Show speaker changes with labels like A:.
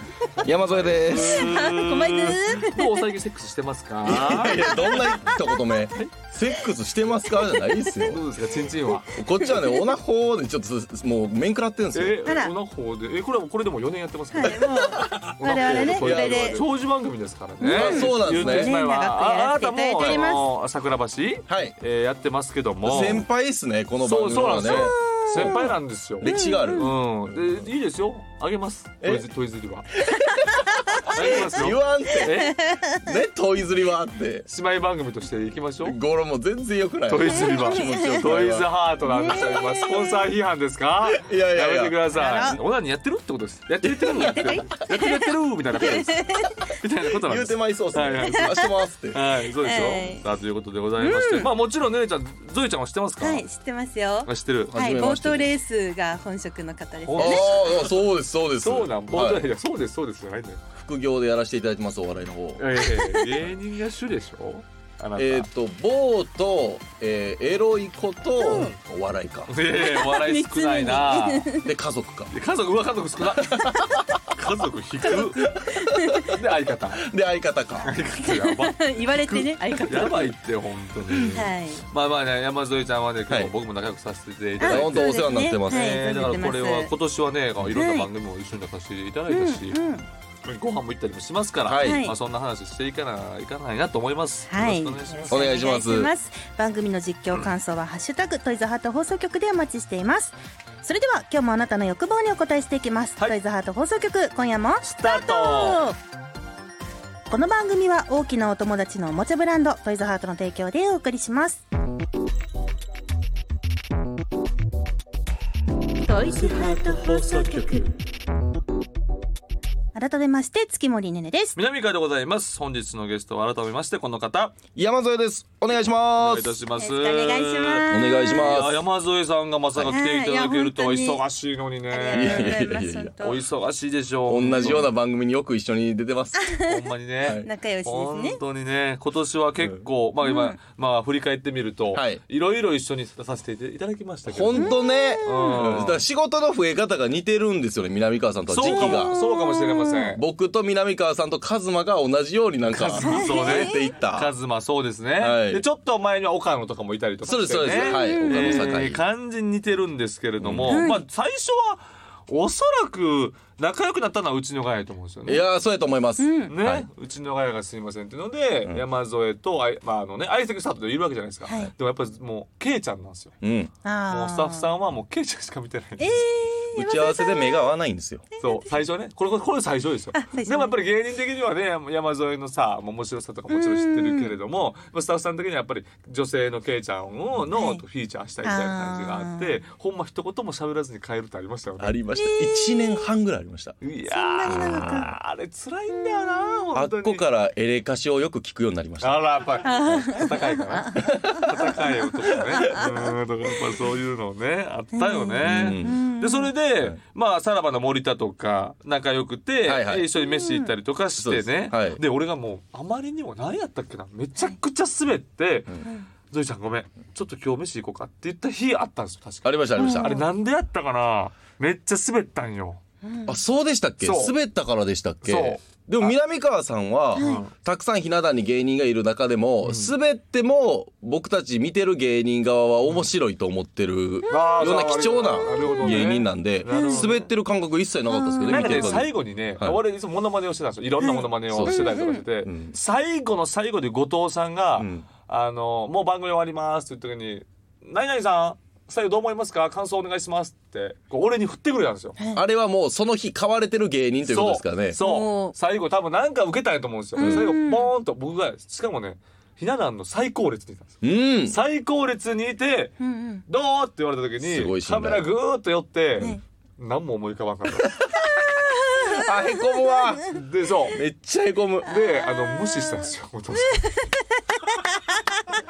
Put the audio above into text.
A: 山添です。
B: こんば んは
C: どう最近セックスしてますか
A: いや、どんな一言目、セックスしてますかじゃないですよ。
C: どうですかチンチンは
A: こっちはね、オナホーで、ちょっと、もう面食らってるんですよ。
C: え
B: あら
C: オナホでえこれはこれでも4年やってますけど、
B: はいもう
C: オナホ
B: 我々ね
C: こ
A: これで
C: 長寿番組ですからね、
A: うんあそうなんですね
C: 言ってしまえば
B: ね
C: ああな
B: 長
C: た
B: くやらせていただいております
C: もあの桜橋、
A: はい、
C: えーやってますけども
A: 先輩ですね、この番
C: そう
A: 組
C: そうなん
A: は
C: で
A: ね
C: すよ。先輩なんですよ
A: 歴史がある。
C: うんでいいですよあげますト
A: え
C: イズトイズリはあげます
A: 言
C: よ
A: わんって、
C: え
A: ね、トイズリはあって。
C: 姉妹番組としていきましょう
A: ゴロも全然良くない。
C: トイズリは
A: 気持ちよく な
C: ト
A: い
C: イ
A: わ
C: ズハートなんですよ今スポンサー批判ですか
A: いやいやい
C: や
A: や
C: めてくださ
B: あ
C: いオナニーやってるってことですやってるやってるやってるやってるやってるみたいなこと ですみたいなことなんで
A: 言うて
C: す
A: まいそうです
C: はいは
A: ね。
C: い
A: 済ましてますって。
C: はいそうですよ
B: はい
C: さあということでございましてまあもちろんねねちゃんゾイちゃんは知ってますか
B: はい知ってますよ
C: あ知ってる
B: はい
A: 初め
B: ボ
A: ま
B: ー
A: して
B: トレースが本職の方です
A: あ
C: ほ
B: ね
C: ん
A: あ、そうです、そうです。
C: そうなんもう
A: はい
C: いやそうですそうですじゃないんだよ
A: 副業でやらせていただいてます、お笑いの方
C: い。やいやいや芸人が主でしょあなた
A: えっ、と、某と、えーエロい子と、お笑いか。
C: ええお笑い少ないな。
A: で、家族か。
C: で家族うわ家族少な。家族引く。で相方。
A: で、相方か。
C: 相方やば。
B: 言われてね相方
C: やばいって本当に。
B: はい
C: まあまあね山添ちゃんはね今
A: は
C: 日
A: い
C: も僕も仲良くさせていただ
A: あ
C: い
A: 本
C: て。
A: 当お世話になってます
B: そう
C: え
B: で
C: え
B: ね
C: だ
B: は
C: か
B: い
C: らこれは今年はねいろん
B: はい
C: な番組も一緒に出させていただいたし、
B: うんうん
C: ご飯も行ったりもしますから、
A: はい
C: まあそんな話していかないかないなと思います。
B: はい、
C: よろしくお願いします。
A: お願いします
B: お願いし番組の実況感想は「ハッシュタグトイズハート放送局」でお待ちしていますそれでは今日もあなたの欲望にお答えしていきます、
C: はい
B: トイズハート放送局今夜も
C: スタート。
B: この番組は大きなお友達のおもちゃブランドトイズハートの提供でお送りしますトイズハート放送局改めまして月森ねねです
C: 南川でございます。本日のゲストは改めましてこの方。
A: 山添です。お願いし
C: お
A: ま
C: 願いいた
A: す
C: し。ます。
B: よろしくお願いします
A: お願いしま
C: いや
A: す。
C: 山添さんがまさか来ていただけるとはい
B: や本当に
C: 忙しいのに
A: い
C: ね。
A: やいやいやいや
B: 本当
C: お忙しいでしょう。
A: 同じような番組によく一緒に出てます。
C: ほんまに
A: は
C: ね
A: い。
B: 仲良しですね
C: 本当にね今年は結構、まあ今、まあ振り返ってみると、
A: はい
C: いろいろ一緒に出させていただきましたけど、
A: 本当ね。
C: うん
A: うんだから仕事の増え方が似てるんですよね、南川さんとは時
C: そうか
A: 期
C: も
A: が。
C: そうかもしれません
A: 僕と南川さんとカズマが同じようになんか、
C: カズマそうね
A: 増えていった
C: カ。ズマそうですね、
A: はい
C: でちょっと前には岡野とかもいたりとかして、
A: そう
C: ね、
A: です、そうです。はい、岡野
C: え
A: 堺
C: ー。感じに似てるんですけれども、まあ最初はおそらく仲良くなったのはうちのガヤやと思うんですよね
A: いやー、そうやと思います。
C: ね、
A: はいう
C: ちのガヤがすいませんっていうので、山添とあい、まああのね、相席スタートでいるわけじゃないですか、
B: はい
C: でもやっぱりもうケイちゃんなんですよ
A: うん。
B: あ
C: もうスタッフ
B: ん
C: さんはもうケイちゃんしか見てないん
B: え
C: です、
B: ー
A: 打ち合わせで目が合わないんですよ。
C: そう最初ねこれこれ最初ですよ
B: あ最初ね
C: でもやっぱり芸人的にはね山山添のさもう面白さとかもちろん知ってるけれどもまあスタッフさん的にはやっぱり女性のケイちゃんをの、
B: はい
C: フィーチャーしたいみたいな感じがあってほんま一言も喋らずに帰るってありましたよね
A: ありました。一年半ぐらいありました。
C: いやー
B: そんなに長く
C: あれ辛いんだよな
A: あ
C: 本
A: っ
C: 当に
A: こからエレカシをよく聞くようになりました。
C: あらやっぱり戦いかな戦い男ねうんだからやっぱりそういうのねあったよね、
A: うん
B: うん
C: でそれで、
A: い
C: まあさらばの森田とか仲良くて、
A: はいはい
C: 一緒に飯行ったりとかし
A: うん
C: て
A: そうで
C: ね、
A: すはい
C: で俺がもうあまりにも何やったっけなめちゃくちゃ滑って、ゾイちゃんごめんちょっと今日飯行こうかって言った日あったんですよ確か
A: ありましたありまし
B: う
A: た。
C: あれなんでやったかなめっちゃ滑ったんよ
A: あそうでしたっけ
C: そう
A: 滑ったからでしたっけ
C: そう
A: でも南川さんは、たくさんひな壇に芸人がいる中でも、滑っても僕たち見てる芸人側は面白いと思ってるよ
C: あー
A: うな貴重
C: なるほど
A: な
C: ね
A: 芸人なんで、
C: なるほど
A: 滑ってる感覚一切なかったですけどね
C: なん
A: 見
C: か
A: て
C: ね
A: る感
C: 最
A: じ
C: 後にね、
A: はい
C: 俺いつもモノマネをしてたんですよいろんなモノマネをしてたりとかしてて、
A: うんうん
C: 最後の最後で後藤さんが「
A: ん
C: あのもう番組終わります」って言った時に「何々さん最後どう思いますか感想お願いします」ってこう俺に振ってくれたんですよ。
A: あれはもうその日買われてる芸人ということですからね
C: そう
B: お
C: そ
B: ー
C: う最後多分なんか受けたんやと思うんですよ。最後ボーンと僕がしかもねひな壇の最高列にいたんですよ。
A: うん
C: 最高列にいて
B: うんうん
C: どうって言われた時
A: すごい
C: に
A: 信頼
C: カメラぐーっと寄って、
B: ね
C: 何も思い浮かばんかった。
A: あへこむわ
C: で そう
A: めっちゃへこむ
C: であの無視したんですよ後藤さん